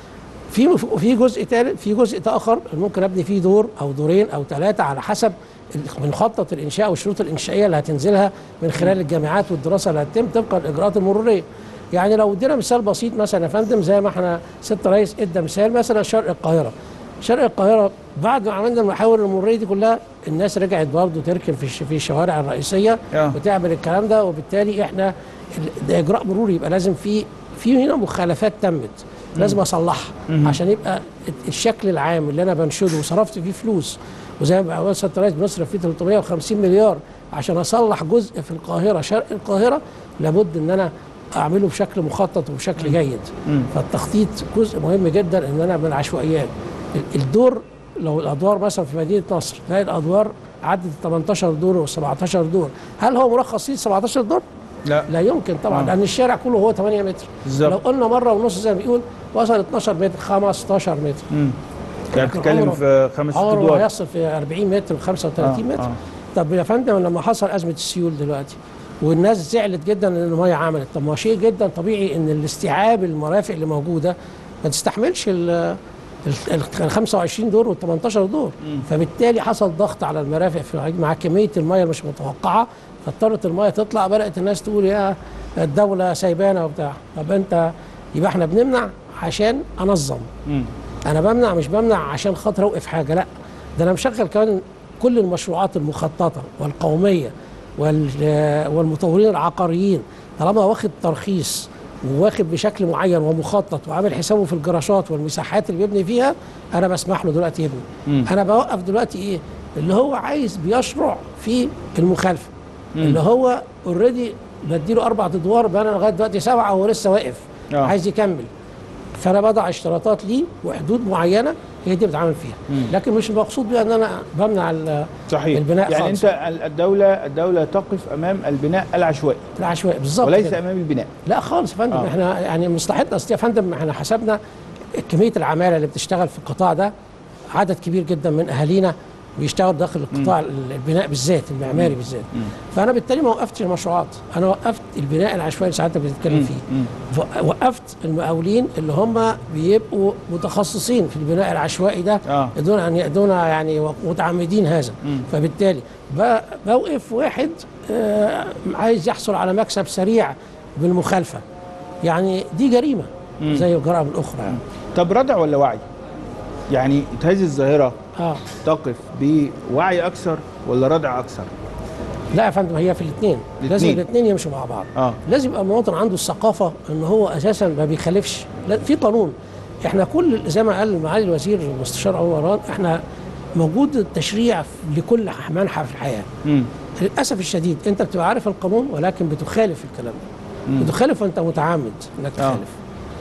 في في جزء ثالث في جزء اخر ممكن أبني فيه دور أو دورين أو ثلاثة على حسب مخطط الإنشاء والشروط الإنشائية اللي هتنزلها من خلال الجامعات والدراسة اللي هتتم طبقا الإجراءات المرورية. يعني لو ادينا مثال بسيط مثلا يا فندم زي ما إحنا ست رئيس ادى مثال مثلا شرق القاهرة. شرق القاهرة بعد ما عملنا المحاور المرورية دي كلها الناس رجعت برضه تركن في في الشوارع الرئيسية آه. وتعمل الكلام ده وبالتالي إحنا ده اجراء مروري يبقى لازم في في هنا مخالفات تمت لازم اصلحها عشان يبقى الشكل العام اللي أنا بنشده وصرفت فيه فلوس وزي ما قال سياده الرئيس بنصرف فيه 350 مليار عشان اصلح جزء في القاهرة شرق القاهرة لابد ان أنا أعمله بشكل مخطط وبشكل جيد فالتخطيط جزء مهم جدا إن أنا من العشوائيات ال- الدور لو الأدوار مثلا في مدينة نصر تلاقي الأدوار عدت 18 دور و 17 دور هل هو مرخص ليه 17 دور؟ لا لا يمكن طبعا آه. لأن الشارع كله هو 8 متر بالظبط. لو قلنا مرة ونص زي ما بيقول وصل 12 متر 15 متر مم. يعني بتتكلم في خمس ست عمره ادوار هيصل في 40 متر و 35 آه، متر آه. طب يا فندم لما حصل أزمة السيول دلوقتي والناس زعلت جدا إن الميه عملت. طب ما شيء جدا طبيعي إن الاستيعاب المرافق اللي موجودة ما تستحملش ال ال ال 25 دور وال 18 دور فبالتالي حصل ضغط على المرافق في مع كمية الميه مش متوقعة فاضطرت الميه تطلع. بدأت الناس تقول يا الدولة سايبانا وبتاع. طب أنت يبقى إحنا بنمنع عشان أنظم. مم. أنا بمنع مش بمنع عشان خاطر أوقف حاجة. لأ ده أنا مشغل كمان كل المشروعات المخططة والقومية وال- والمطورين العقاريين طالما واخد ترخيص وواخد بشكل معين ومخطط وعامل حسابه في الجراشات والمساحات اللي بيبني فيها أنا بسمح له دلوقتي يبني. مم. أنا بوقف دلوقتي إيه؟ اللي هو عايز بيشرع في المخالفة. اللي هو اوريدي بديله أربع أدوار بقى لغاية دلوقتي سبعة وهو لسه واقف. آه. عايز يكمل. فأنا بضع اشتراطات ليه وحدود معينة هي دي بتعامل فيها. لكن مش المقصود بيها إن أنا بمنع صحيح. البناء يعني خالص. أنت ال- الدولة الدولة تقف أمام البناء العشوائي. العشوائي بالظبط وليس كده. أمام البناء. لا خالص يا فندم. آه. إحنا يعني مصلحتنا أصل يا فندم إحنا حسبنا كمية العمالة اللي بتشتغل في القطاع ده عدد كبير جدا من أهالينا. بيشتغلوا داخل القطاع البناء بالذات المعماري بالذات. فأنا بالتالي ما وقفتش المشروعات. أنا وقفت البناء العشوائي اللي ساعتها بتتكلم فيه. وقفت المقاولين اللي هم بيبقوا متخصصين في البناء العشوائي ده آه. دون ان دون يعني متعمدين هذا. فبالتالي ب- بوقف واحد آه، عايز يحصل على مكسب سريع بالمخالفة. يعني دي جريمة زي الجرائم الأخرى. يعني. طب ردع ولا وعي؟ يعني هذه الظاهرة. آه. تقف بوعي أكثر ولا ردع أكثر؟ لا يا فندم هي في الاثنين. لازم. الاثنين يمشوا مع بعض. آه. لازم يبقى المواطن عنده الثقافة إن هو أساسا ما بيخالفش. لا في قانون. إحنا كل زي ما قال معالي الوزير المستشار مران إحنا موجود التشريع لكل منحى في الحياة. مم. للأسف الشديد أنت بتبقى عارف القانون ولكن بتخالف الكلام ده. بتخالف وأنت متعمد إنك آه. تخالف.